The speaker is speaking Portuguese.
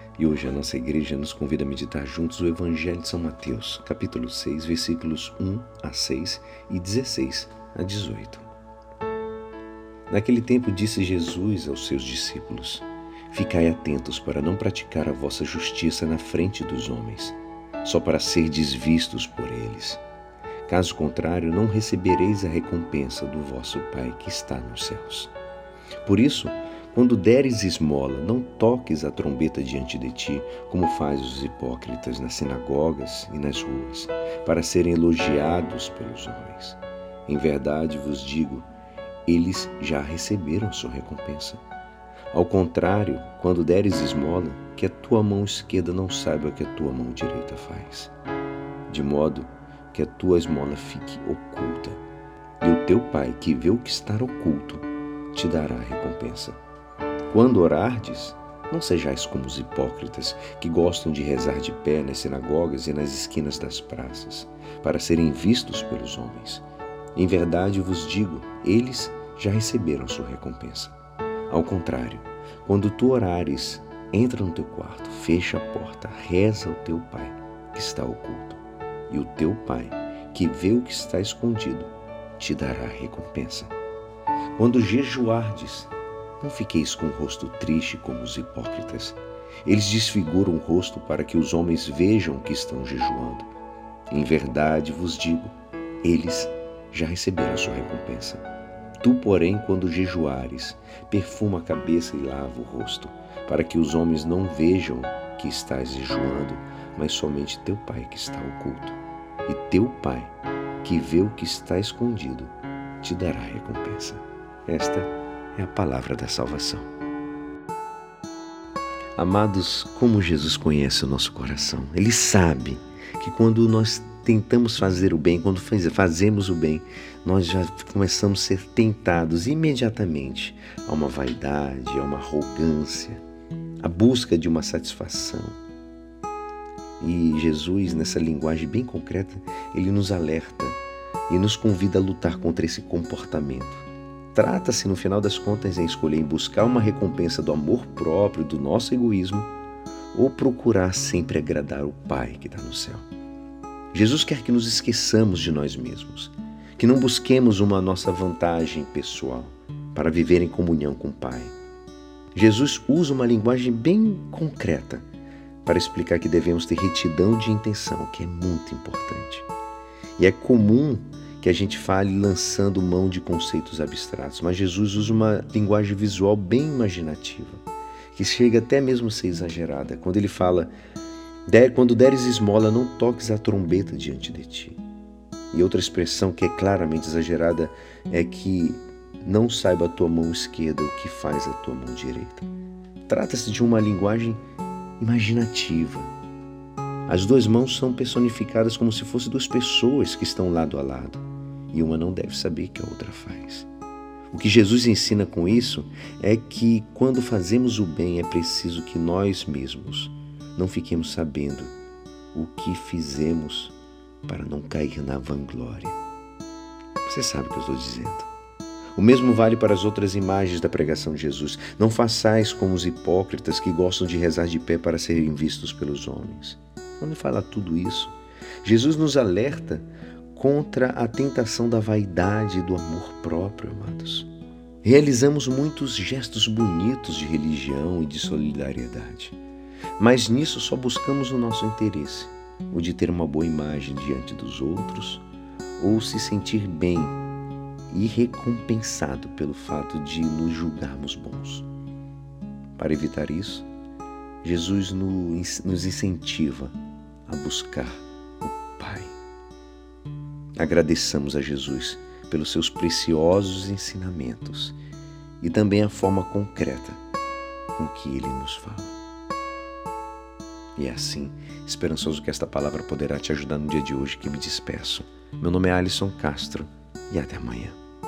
e hoje a nossa igreja nos convida a meditar juntos o Evangelho de São Mateus, capítulo 6, versículos 1 a 6 e 16 a 18. Naquele tempo disse Jesus aos seus discípulos: Ficai atentos para não praticar a vossa justiça na frente dos homens, só para ser desvistos por eles. Caso contrário, não recebereis a recompensa do vosso Pai que está nos céus. Por isso, quando deres esmola, não toques a trombeta diante de ti, como fazem os hipócritas nas sinagogas e nas ruas, para serem elogiados pelos homens. Em verdade vos digo, eles já receberam sua recompensa. Ao contrário, quando deres esmola, que a tua mão esquerda não saiba o que a tua mão direita faz. De modo que a tua esmola fique oculta. E o teu pai, que vê o que está oculto, te dará recompensa. Quando orardes, não sejais como os hipócritas, que gostam de rezar de pé nas sinagogas e nas esquinas das praças, para serem vistos pelos homens. Em verdade vos digo, eles já receberam sua recompensa. Ao contrário, quando tu orares, entra no teu quarto, fecha a porta, reza ao teu pai, que está oculto e o teu Pai, que vê o que está escondido, te dará recompensa. Quando jejuardes, não fiqueis com o rosto triste como os hipócritas. Eles desfiguram o rosto para que os homens vejam que estão jejuando. Em verdade vos digo, eles já receberam sua recompensa. Tu, porém, quando jejuares, perfuma a cabeça e lava o rosto, para que os homens não vejam que estás jejuando, mas somente teu Pai que está oculto. E teu Pai, que vê o que está escondido, te dará recompensa. Esta é a palavra da salvação. Amados, como Jesus conhece o nosso coração, Ele sabe que quando nós tentamos fazer o bem, quando fazemos o bem, nós já começamos a ser tentados imediatamente a uma vaidade, a uma arrogância, a busca de uma satisfação. E Jesus, nessa linguagem bem concreta, ele nos alerta e nos convida a lutar contra esse comportamento. Trata-se, no final das contas, em escolher em buscar uma recompensa do amor próprio, do nosso egoísmo, ou procurar sempre agradar o Pai que está no céu. Jesus quer que nos esqueçamos de nós mesmos, que não busquemos uma nossa vantagem pessoal para viver em comunhão com o Pai. Jesus usa uma linguagem bem concreta para explicar que devemos ter retidão de intenção, que é muito importante. E é comum que a gente fale lançando mão de conceitos abstratos, mas Jesus usa uma linguagem visual bem imaginativa, que chega até mesmo a ser exagerada, quando ele fala quando deres esmola, não toques a trombeta diante de ti. E outra expressão que é claramente exagerada é que não saiba a tua mão esquerda o que faz a tua mão direita. Trata-se de uma linguagem imaginativa. As duas mãos são personificadas como se fossem duas pessoas que estão lado a lado, e uma não deve saber que a outra faz. O que Jesus ensina com isso é que quando fazemos o bem é preciso que nós mesmos não fiquemos sabendo o que fizemos para não cair na vanglória. Você sabe o que eu estou dizendo. O mesmo vale para as outras imagens da pregação de Jesus. Não façais como os hipócritas que gostam de rezar de pé para serem vistos pelos homens. Quando fala tudo isso, Jesus nos alerta contra a tentação da vaidade e do amor próprio, amados. Realizamos muitos gestos bonitos de religião e de solidariedade. Mas nisso só buscamos o nosso interesse, o de ter uma boa imagem diante dos outros ou se sentir bem e recompensado pelo fato de nos julgarmos bons. Para evitar isso, Jesus nos incentiva a buscar. Agradeçamos a Jesus pelos seus preciosos ensinamentos e também a forma concreta com que ele nos fala. E é assim, esperançoso que esta palavra poderá te ajudar no dia de hoje que me despeço. Meu nome é Alisson Castro e até amanhã.